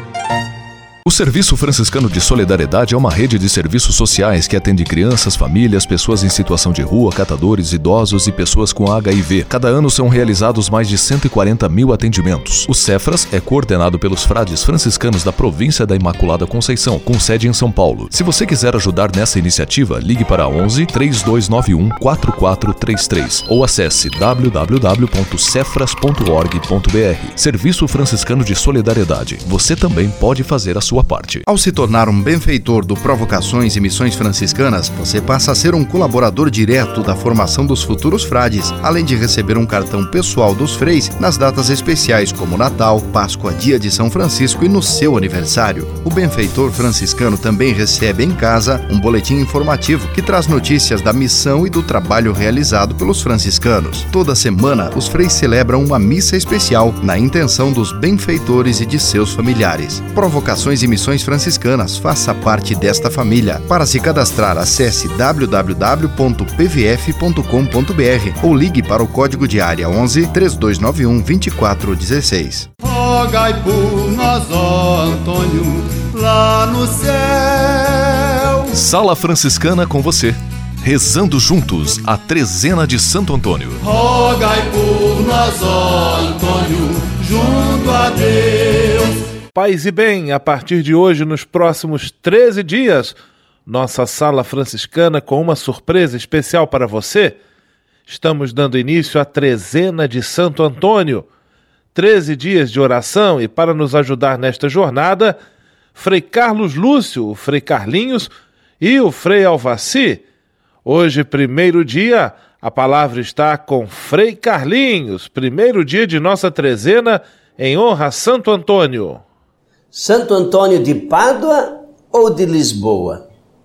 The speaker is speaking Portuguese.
Serviço Franciscano de Solidariedade é uma rede de serviços sociais que atende crianças, famílias, pessoas em situação de rua, catadores, idosos e pessoas com HIV. Cada ano são realizados mais de 140 mil atendimentos. O Cefras é coordenado pelos frades franciscanos da província da Imaculada Conceição, com sede em São Paulo. Se você quiser ajudar nessa iniciativa, ligue para 11 3291 4433 ou acesse www.cefras.org.br. Serviço Franciscano de Solidariedade. Você também pode fazer a sua parte. Ao se tornar um benfeitor do Provocações e Missões Franciscanas, você passa a ser um colaborador direto da formação dos futuros frades, além de receber um cartão pessoal dos freis nas datas especiais como Natal, Páscoa, Dia de São Francisco e no seu aniversário. O benfeitor franciscano também recebe em casa um boletim informativo que traz notícias da missão e do trabalho realizado pelos franciscanos. Toda semana, os freis celebram uma missa especial na intenção dos benfeitores e de seus familiares. Provocações e Missões Franciscanas, faça parte desta família. Para se cadastrar, acesse www.pvf.com.br ou ligue para o código de área 11 3291 2416. Rogai por nós, ó Antônio, lá no céu. Sala Franciscana com você rezando juntos a trezena de Santo Antônio. Rogai por nós, ó Antônio, junto a Deus. Paz e bem, a partir de hoje, nos próximos 13 dias, nossa sala franciscana com uma surpresa especial para você. Estamos dando início à trezena de Santo Antônio. 13 dias de oração e para nos ajudar nesta jornada, Frei Carlos Lúcio, o Frei Carlinhos e o Frei Alvaci. Hoje, primeiro dia, a palavra está com Frei Carlinhos, primeiro dia de nossa trezena em honra a Santo Antônio. Santo Antônio de Pádua ou de Lisboa?